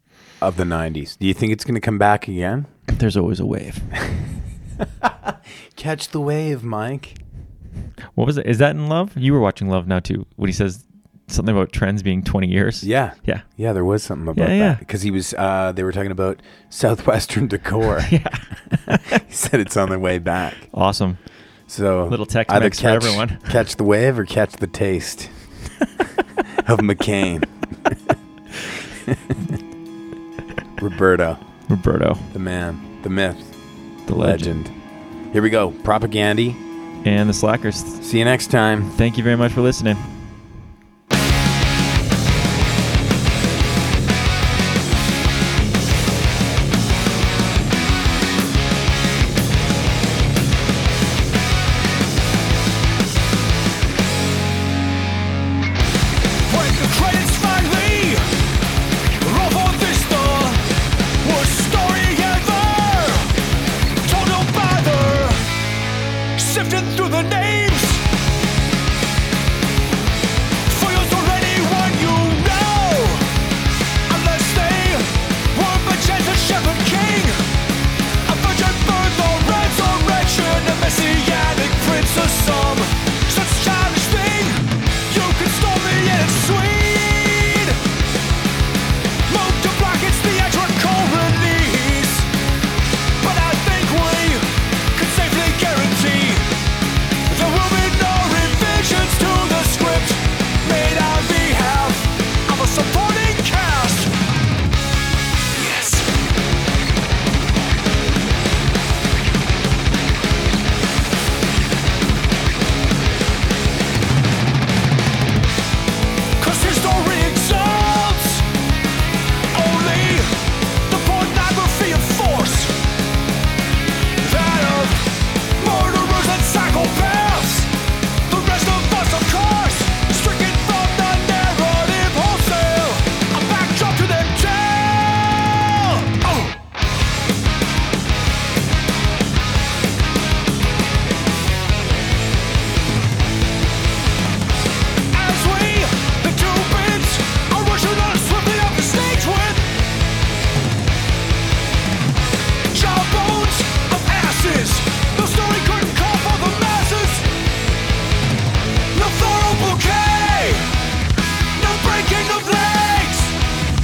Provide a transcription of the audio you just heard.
of the '90s. Do you think it's going to come back again? there's always a wave. Catch the wave, Mike. What was it? Is that in Love? You were watching Love now too. When he says something about trends being 20 years. Yeah. Yeah. Yeah, there was something about Yeah, yeah. that because he was. Uh, they were talking about southwestern decor. Yeah. he said it's on the way back. Awesome. So Little text either mix for catch, everyone. catch the wave or catch the taste of McCain. Roberto, Roberto, the man, the myth, the legend. legend. Here we go. Propaganda. And the Slackers. See you next time. Thank you very much for listening. When the credits finally roll on this door, worst story ever. Total bother, sifting through the names. Foils already one you know, unless they were by chance a shepherd king, a virgin birth or resurrection, a messianic prince or some such childish thing. You can storm me and it's sweet. Move to block its theatrical release, but I think we can safely guarantee there will be no revisions to the script made on behalf of a supporting cast. Yes. Cause history exalts only the pornography of force. That of murderers and psychopaths. The rest of us, of course, stricken from the narrative wholesale. A backdrop to their tale. Oh. As we, the two bits, are rushing on swiftly up the stage with jawbones of asses. The story couldn't call for the masses. No floral bouquet, no breaking of legs,